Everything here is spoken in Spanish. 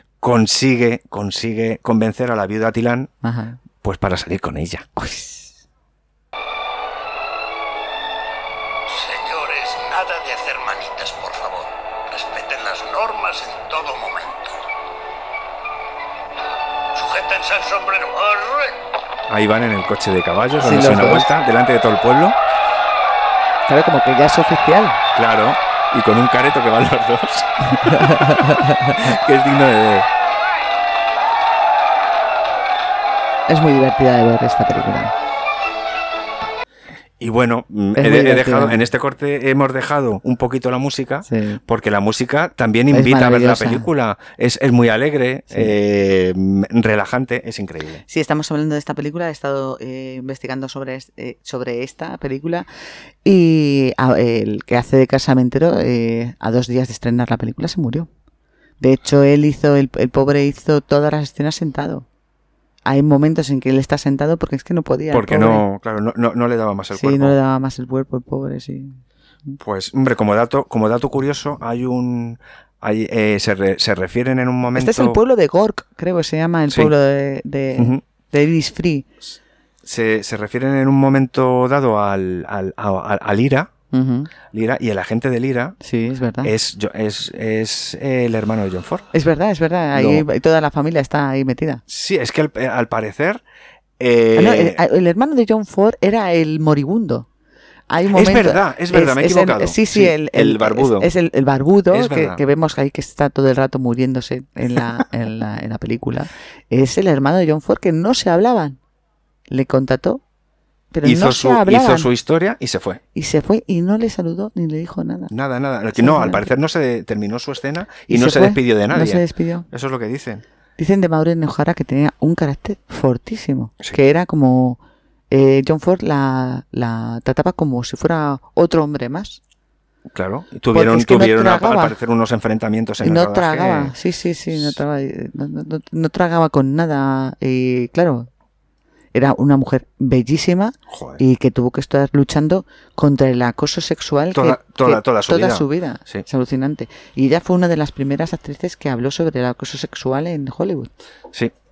consigue, consigue convencer a la viuda Tilán ajá. pues para salir con ella. Señores, nada de hacer manitas, por favor. Respeten las normas en todo momento. Sujétense el sombrero. ¡Arre! Ahí van en el coche de caballos, Sí, dándose los una dos. vuelta, delante de todo el pueblo. Claro, como que ya es oficial. Claro. y con un careto que van los dos. que es digno de ver. Es muy divertida de ver esta película. Y bueno, mm, Es muy he- he divertido. dejado- en este corte hemos dejado un poquito la música, Sí. porque la música también Es invita a ver la maravillosa. película. Es, es muy alegre, eh, mm, relajante, es increíble. Sí, estamos hablando de esta película, he estado eh, investigando sobre, es- eh, sobre esta película y a- el que hace de Casamentero eh, a dos días de estrenar la película se murió. De hecho, él hizo, el, el pobre hizo todas las escenas sentado. Hay momentos en que él está sentado porque es que no podía. el Porque pobre. no, claro, no, no- no le daba más el Sí, cuerpo. no le daba más el cuerpo, el pobre, sí. Pues, hombre, como dato, como dato curioso, hay un. hay, eh, se, re- se refieren en un momento. Este es el pueblo de Gork, creo que se llama, el Sí. pueblo de, de, Ujú. de Iris Free. Se, se refieren en un momento dado al, al, a- a- al IRA. Ujú. Lira, y el agente del IRA Sí, es verdad. es, Jo- es, es eh, el hermano de John Ford. Es verdad, es verdad. Ahí toda la familia está ahí metida. Sí, es que al, eh, al parecer. eh, Ah, no, el, el hermano de John Ford era el moribundo. Hay un Es momento- verdad, es verdad, me he en- equivocado. sí, sí, Sí, el, el barbudo. Es, es el, el barbudo Es que, verdad. que vemos ahí que está todo el rato muriéndose en la, en, la, en la película. Es el hermano de John Ford que no se hablaban. Le contrató, pero hizo, no se su, hablaban. hizo su historia y se fue. Y se fue y no le saludó ni le dijo nada. Nada, nada. Sí, No, nada. al parecer no se terminó su escena y, Y no se se, fue, despidió de no nadie. se despidió. Eso es lo que dicen. Dicen de Maureen O'Hara que tenía un carácter fortísimo, que era como... eh, John Ford la, la trataba como si fuera otro hombre más. Claro. Tuvieron, es que no tuvieron a- al tragaba. parecer unos enfrentamientos en Y el no rodaje. tragaba, sí, sí, sí, no tragaba, eh, no, no- no- no tragaba con nada. Y claro, era una mujer bellísima y que tuvo que estar luchando contra el acoso sexual que- Toda- que, toda- toda su vida. Sí. Es alucinante. Y ella fue una de las primeras actrices que habló sobre el acoso sexual en Hollywood. Sí.